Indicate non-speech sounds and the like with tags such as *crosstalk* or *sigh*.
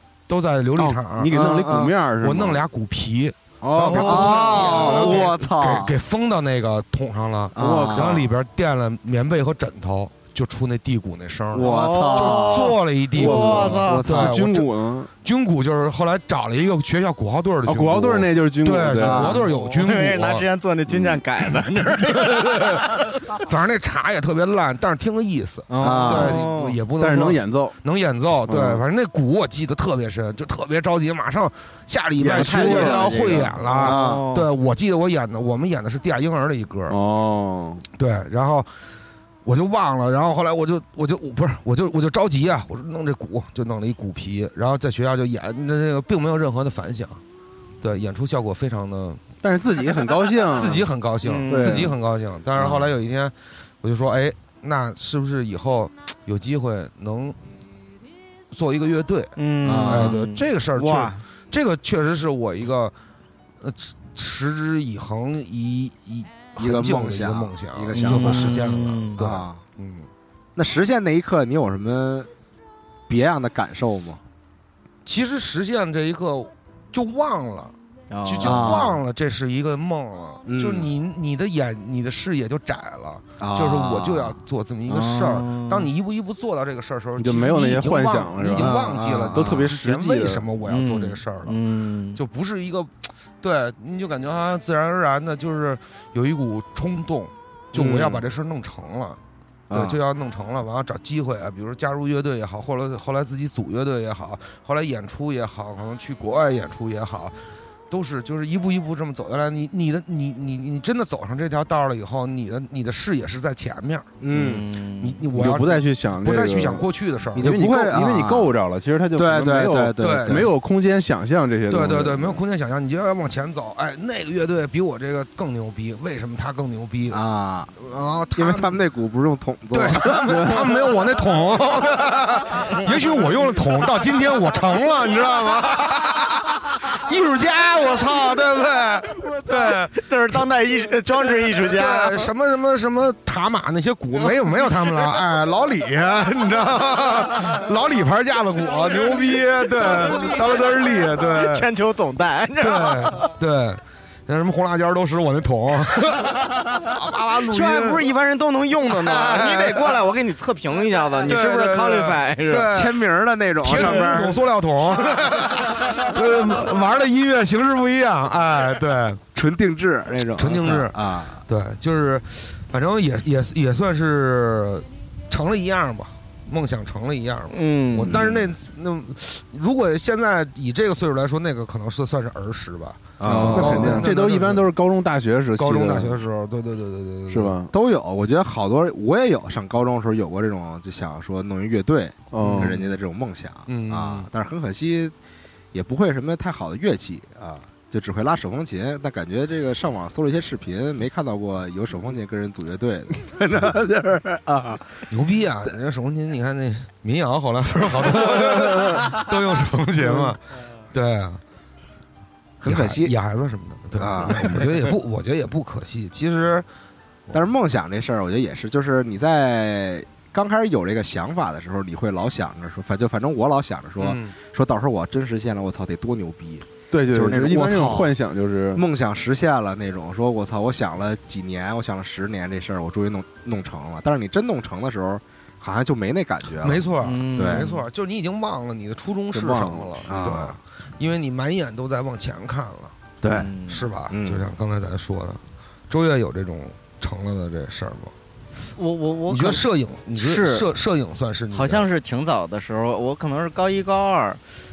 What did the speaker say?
都在琉璃厂，哦你给弄了嗯一鼓嗯面儿是吗？我弄俩骨皮，哦然后哦，给我操！给给封到那个桶上了，我哦然后靠！里边垫了棉被和枕头，就出那地骨那声儿，我操！做了一地骨。我操我对操！，军我鼓呢？这军鼓就是后来找了一个学校鼓啊号队的啊，军鼓号队儿那就是军鼓，对，对哎鼓吧号队儿有军 *laughs* 我以为是拿鼓之，前做那军舰改的，这是 *laughs* 反正那茶也特别烂，但是听个意思，啊对，也不能但是说能演奏，能演奏，对，嗯反正那鼓我记得特别深，就特别着急，马上下礼拜演学出就了要这个汇演了。哦啊对，我记得我演的，我们演的是地下婴儿的一歌，哦，对，然后我就忘了，然后后来我就我就我不是我就我就着急啊，我说弄这鼓就弄了一鼓皮，然后在学校就演，那那个并没有任何的反响，对，演出效果非常的，但是自己也很高兴 *laughs* 啊，自己很高兴，嗯对自己很高兴，但是嗯后来有一天，我就说，哎，那是不是以后有机会能做一个乐队？嗯啊哎，对，这个事儿确哇，这个确实是我一个呃持持之以恒一一一个很久的梦想一个梦想，一个最想后法实现了嗯，对，啊嗯，那实现那一刻，你有什么别样的感受吗？其实实现这一刻就忘了，就就啊忘了这是一个梦了，嗯就是你你的眼你的视野就窄了，啊就是我就要做这么一个事儿。哦当你一步一步做到这个事儿的时候，啊你就其实没有那已些经幻忘想了你已是经吧忘记啊了啊你都特别之前实际为的什么我要做这个事儿了？嗯，就不是一个，对，你就感觉好像自然而然的，就是有一股冲动，就我嗯要把这事儿弄成了，啊对，就要弄成了，完了找机会啊，比如说加入乐队也好，后来后来自己组乐队也好，后来演出也好，可能去国外演出也好，都是就是一步一步这么走下来。你你的你你你真的走上这条道儿了以后，你的你的视野是在前面儿，嗯，你你你我就要不再去想，不再去想，过去的事儿你因就为你不够，会因为你啊够着了，其实他就对可能对没有对对没有空间想象这些东对西，对对，没有空间想象，你就要往前走。哎，那个乐队比我这个更牛逼，为什么他更牛逼？啊，然后他因为他们那鼓不是用筒做对，他们 *laughs* 他们没有我那桶，也许我用了桶，到今天我成了，你知道吗？ *laughs* 艺术家，我操，对不对？对这是当代艺术装置艺术家 *laughs* 对，，什么什么什么塔马那些鼓没有没有他们了，哎，老李， *laughs* 你知道吗？老李牌架子鼓 *laughs* 牛逼，对，当德利，啊对，全球总代，对对，那什么红辣椒都使我那桶， *laughs* 操叭叭录这还音，不是一般人都能用的 *laughs* 呢，哎你得过来，我给你测评一下子，你是不对是对对 qualify？是吧对签名儿的那种铁上边桶儿塑料桶，呃，玩的音乐形式不一样，哎，对纯定制那种纯定制啊，对，就是，反正也也也算是成了一样吧，梦想成了一样吧。嗯我但是那那，如果现在以这个岁数来说，那个可能是算是儿时吧，啊那肯那定，哦那这都那一般都是高中、大学时期的，高中、大学的时候，对对对对对对，是？吧？都有。我觉得好多我也有上高中的时候有过这种就想说弄一乐队，嗯，人家的这种梦想嗯啊，但是很可惜，也不会什么太好的乐器啊。就只会拉手风琴，但感觉这个上网搜了一些视频，没看到过有手风琴跟人组乐 *laughs* 队 *laughs* 的，就是啊，牛逼啊！人家手风琴，你看那民谣后来不是好多 *laughs* 都用手风琴嘛？嗯对啊。很可惜野孩子什么的，对啊我觉得也不，我觉得也不可惜。其实，但是梦想这事儿，我觉得也是，就是你在刚开始有这个想法的时候，你会老想着说，反就反正我老想着说，嗯说到时候我真实现了，我操，得多牛逼！对对，就是那对种一般这种我操幻想就是梦想实现了那种，说我操，我想了几年，我想了十年这事儿，我终于弄弄成了。但是你真弄成的时候，好像就没那感觉了。没错，嗯对没错，就是你已经忘了你的初衷是什就忘么了，啊对，因为你满眼都在往前看了，对，嗯是吧？嗯就像刚才咱说的，周越有这种成了的这事儿吗？我我我你觉可得摄影，你觉得是摄摄影算是你的嗯好像是挺早的时候，我可能是高一高二，